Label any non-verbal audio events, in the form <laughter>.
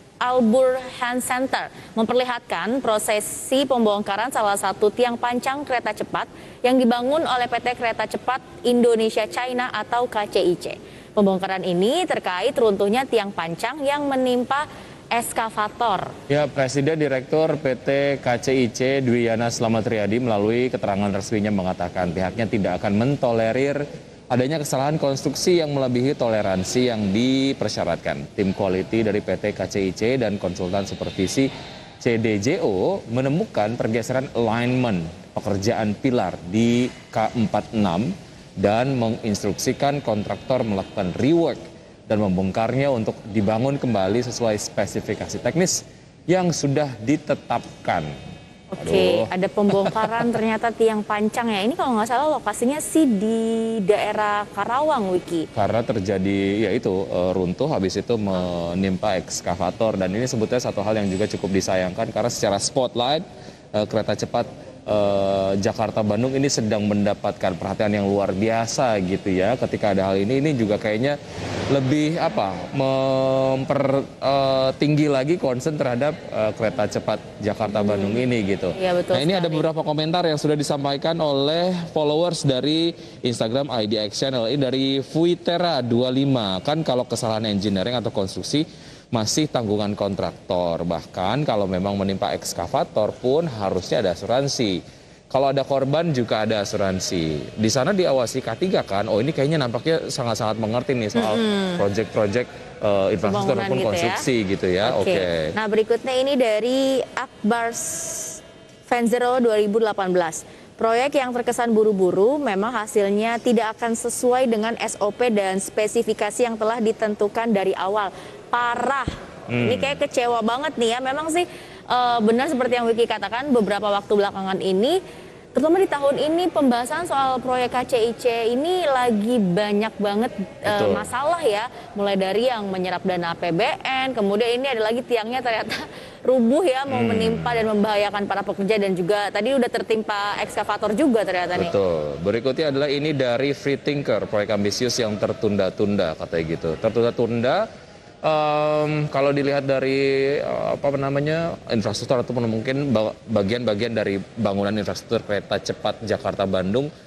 Alburhan Center memperlihatkan prosesi pembongkaran salah satu tiang pancang kereta cepat yang dibangun oleh PT Kereta Cepat Indonesia China atau KCIC. Pembongkaran ini terkait runtuhnya tiang pancang yang menimpa eskavator. Ya, Presiden Direktur PT KCIC Dwi Yana Slamet Riyadi melalui keterangan resminya mengatakan pihaknya tidak akan mentolerir adanya kesalahan konstruksi yang melebihi toleransi yang dipersyaratkan. Tim quality dari PT KCIC dan konsultan supervisi CDJO menemukan pergeseran alignment pekerjaan pilar di K46 dan menginstruksikan kontraktor melakukan rework dan membongkarnya untuk dibangun kembali sesuai spesifikasi teknis yang sudah ditetapkan. Oke, ada pembongkaran ternyata tiang pancang ya. Ini kalau nggak salah lokasinya sih di daerah Karawang, Wiki. Karena terjadi ya itu eh, runtuh habis itu menimpa ekskavator dan ini sebetulnya satu hal yang juga cukup disayangkan karena secara spotlight eh, kereta cepat eh, Jakarta Bandung ini sedang mendapatkan perhatian yang luar biasa gitu ya ketika ada hal ini ini juga kayaknya lebih apa mempertinggi uh, lagi concern terhadap uh, kereta cepat Jakarta hmm. Bandung ini gitu. Ya, betul nah ini sekali. ada beberapa komentar yang sudah disampaikan oleh followers dari Instagram IDX Channel ini dari Fuitera 25 kan kalau kesalahan engineering atau konstruksi masih tanggungan kontraktor bahkan kalau memang menimpa ekskavator pun harusnya ada asuransi kalau ada korban juga ada asuransi. Di sana diawasi K3 kan, oh ini kayaknya nampaknya sangat-sangat mengerti nih soal proyek-proyek uh, infrastruktur maupun gitu ya. konstruksi ya? gitu ya. Oke. Okay. Okay. Nah berikutnya ini dari Akbar Fenzero 2018. Proyek yang terkesan buru-buru memang hasilnya tidak akan sesuai dengan SOP dan spesifikasi yang telah ditentukan dari awal. Parah. Hmm. Ini kayak kecewa banget nih ya. Memang sih uh, benar seperti yang Wiki katakan beberapa waktu belakangan ini terutama di tahun ini pembahasan soal proyek KCIC ini lagi banyak banget uh, masalah ya mulai dari yang menyerap dana APBN kemudian ini ada lagi tiangnya ternyata <laughs> rubuh ya mau hmm. menimpa dan membahayakan para pekerja dan juga tadi udah tertimpa ekskavator juga ternyata nih. Betul. Berikutnya adalah ini dari Free Thinker proyek ambisius yang tertunda-tunda katanya gitu. Tertunda-tunda um, kalau dilihat dari uh, apa namanya infrastruktur ataupun mungkin bagian-bagian dari bangunan infrastruktur kereta cepat Jakarta Bandung